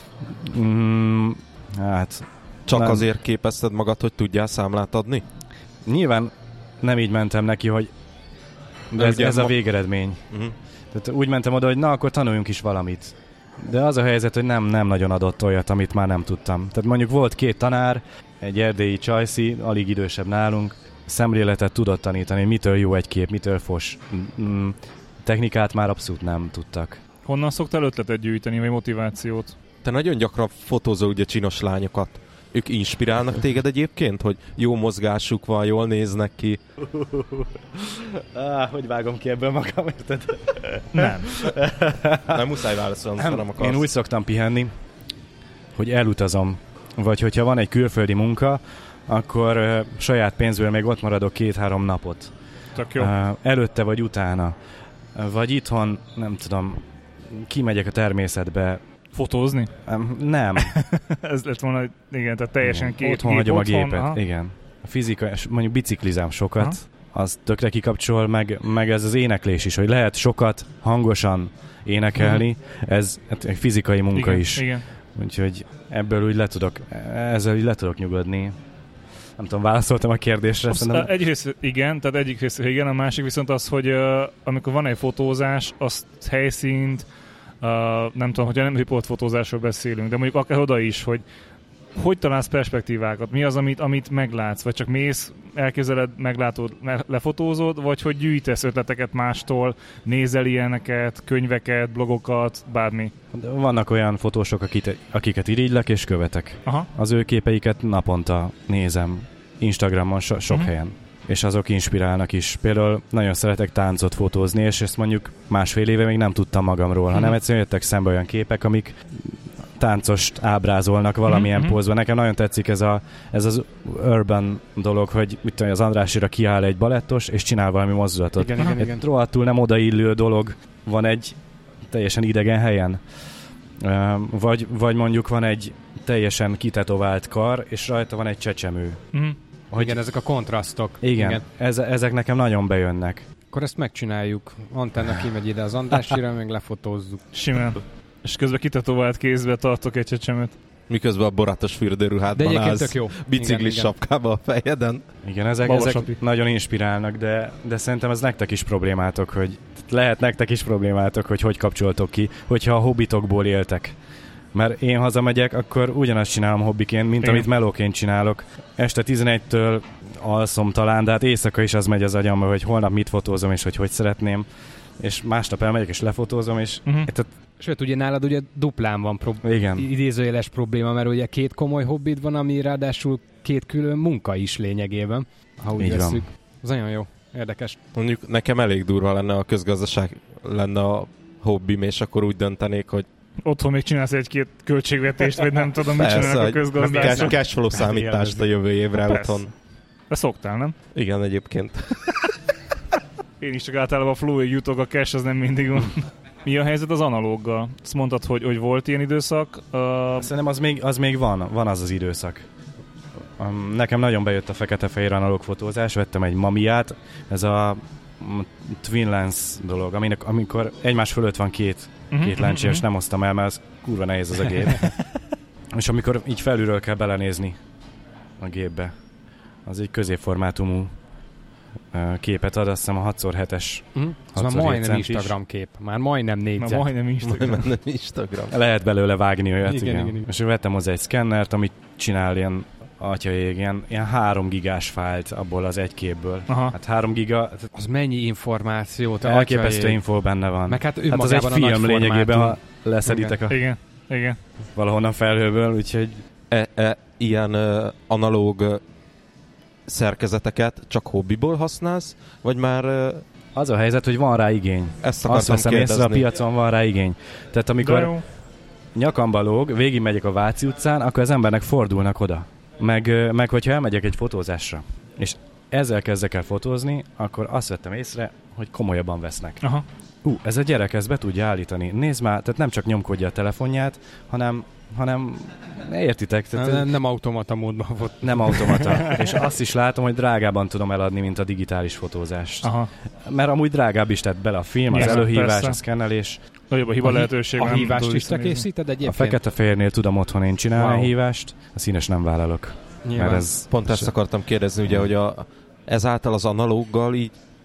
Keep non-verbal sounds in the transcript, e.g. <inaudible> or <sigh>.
mm, hát Csak Nem. azért képezted magad, hogy tudjál számlát adni? nyilván nem így mentem neki, hogy de ez, ez a végeredmény. Uh-huh. Tehát úgy mentem oda, hogy na, akkor tanuljunk is valamit. De az a helyzet, hogy nem, nem nagyon adott olyat, amit már nem tudtam. Tehát mondjuk volt két tanár, egy erdélyi csajszi, alig idősebb nálunk, szemléletet tudott tanítani, mitől jó egy kép, mitől fos. Mm, technikát már abszolút nem tudtak. Honnan szoktál ötletet gyűjteni, vagy motivációt? Te nagyon gyakran fotózol ugye csinos lányokat. Ők inspirálnak téged egyébként, hogy jó mozgásuk van, jól néznek ki? Ah, hogy vágom ki ebből magam, érted? Nem. Nem muszáj válaszolni, nem akarsz. Én úgy szoktam pihenni, hogy elutazom. Vagy hogyha van egy külföldi munka, akkor uh, saját pénzből még ott maradok két-három napot. Tök jó. Uh, előtte vagy utána. Uh, vagy itthon, nem tudom, kimegyek a természetbe. Fotózni? Um, nem. <laughs> Ez lett volna, igen, tehát teljesen két Otthon hagyom a gépet. aha. Igen. A fizika, mondjuk biciklizám sokat, Aha. az tökre kikapcsol, meg, meg ez az éneklés is, hogy lehet sokat, hangosan énekelni, ez hát egy fizikai munka Mhm. igen, is. Igen. Úgyhogy ebből úgy le tudok, ezzel úgy le tudok nyugodni. Nem tudom, válaszoltam a kérdésre. Azt, Szerintem... egyrészt igen, tehát egyik rész igen, a másik viszont az, hogy uh, amikor van egy fotózás, azt helyszínt, uh, nem tudom, hogyha nem riportfotózásról beszélünk, de mondjuk akár oda is, hogy hogy találsz perspektívákat? Mi az, amit, amit meglátsz? Vagy csak mész, elképzeled, meglátod, lefotózod, vagy hogy gyűjtesz ötleteket mástól, nézel ilyeneket, könyveket, blogokat, bármi? Vannak olyan fotósok, akit, akiket irigylek és követek. Aha. Az ő képeiket naponta nézem Instagramon so- sok uh-huh. helyen és azok inspirálnak is. Például nagyon szeretek táncot fotózni, és ezt mondjuk másfél éve még nem tudtam magamról, hanem mhm. egyszerűen jöttek szembe olyan képek, amik táncost ábrázolnak valamilyen mm-hmm. pózban. Nekem nagyon tetszik ez, a, ez az urban dolog, hogy mit tudom, az Andrásira kiáll egy balettos, és csinál valami mozdulatot. Igen, igen, igen. Rohadtul nem odaillő dolog van egy teljesen idegen helyen. Vagy, vagy mondjuk van egy teljesen kitetovált kar, és rajta van egy csecsemő. Mm. Hogy igen, ezek a kontrasztok. Igen, igen. Ez, ezek nekem nagyon bejönnek. Akkor ezt megcsináljuk. Antenna kimegy ide az Andrásira, meg lefotózzuk. Simán. És közben kitetovált kézbe tartok egy csecsemőt. Miközben a borátos fürdőruhádban de állsz jó. biciklis igen, sapkába a fejeden. Igen, ezek, ezek nagyon inspirálnak, de, de szerintem ez nektek is problémátok, hogy lehet nektek is problémátok, hogy hogy kapcsoltok ki, hogyha a hobbitokból éltek. Mert én hazamegyek, akkor ugyanazt csinálom hobbiként, mint Igen. amit melóként csinálok. Este 11-től alszom talán, de hát éjszaka is az megy az agyamba, hogy holnap mit fotózom, és hogy hogy szeretném. És másnap elmegyek, és lefotózom, és uh-huh. tehát Sőt, ugye nálad ugye duplán van pro- Igen. idézőjeles probléma, mert ugye két komoly hobbit van, ami ráadásul két külön munka is lényegében, ha úgy Így veszük. Ez nagyon jó, érdekes. Mondjuk nekem elég durva lenne a közgazdaság lenne a hobbim, és akkor úgy döntenék, hogy otthon még csinálsz egy-két költségvetést, vagy nem tudom, mit csinálnak a közgazdászok. Cash flow számítást a jövő évre Persze. otthon. De szoktál, nem? Igen, egyébként. <laughs> Én is csak általában a flow jutok, a cash az nem mindig van. <laughs> Mi a helyzet az analóggal? Azt mondtad, hogy, hogy volt ilyen időszak. Uh... Szerintem az még, az még van, van az az időszak. Um, nekem nagyon bejött a fekete-fehér analóg fotózás, vettem egy mamiát, ez a twin lens dolog, aminek, amikor egymás fölött van két, uh-huh, két lencse, uh-huh. és nem hoztam el, mert az kurva nehéz az a gép. <laughs> és amikor így felülről kell belenézni a gépbe, az egy középformátumú képet ad, azt hiszem a 6x7-es. Mm. Ez már majdnem Instagram kép. Már majdnem négyzet. Már majdnem Instagram. Majdnem Instagram. Lehet belőle vágni olyat, igen. igen. igen, igen. És vettem hozzá egy szkennert, amit csinál ilyen atyaég, ilyen, ilyen három gigás fájlt abból az egy képből. Aha. Hát három giga... Az mennyi információt? Elképesztő info benne van. Meg hát, hát az egy film lényegében, ha leszeditek igen. a... Igen, igen. Valahonnan felhőből, úgyhogy... E, e, ilyen uh, analóg szerkezeteket csak hobbiból használsz, vagy már... Uh, az a helyzet, hogy van rá igény. Ezt Azt veszem kérdezni. észre, a piacon van rá igény. Tehát amikor nyakamba lóg, végig megyek a Váci utcán, akkor az embernek fordulnak oda. Meg, meg hogyha elmegyek egy fotózásra, és ezzel kezdek el fotózni, akkor azt vettem észre, hogy komolyabban vesznek. Aha. Ú, ez a gyerek ezt be tudja állítani. Nézd már, tehát nem csak nyomkodja a telefonját, hanem hanem értitek. Tehát, nem, nem automata módban volt. Nem automata. <laughs> és azt is látom, hogy drágában tudom eladni, mint a digitális fotózást. Aha. Mert amúgy drágább is tett bele a film, az előhívás, persze. a szkennelés. Nagyobb a hiba lehetőség. A hívást is te készíted egyébként? A fekete-fehérnél tudom otthon én csinálni wow. a hívást, a színes nem vállalok. Mert ez Pont ezt akartam kérdezni, ugye, hogy a, ezáltal az analóggal így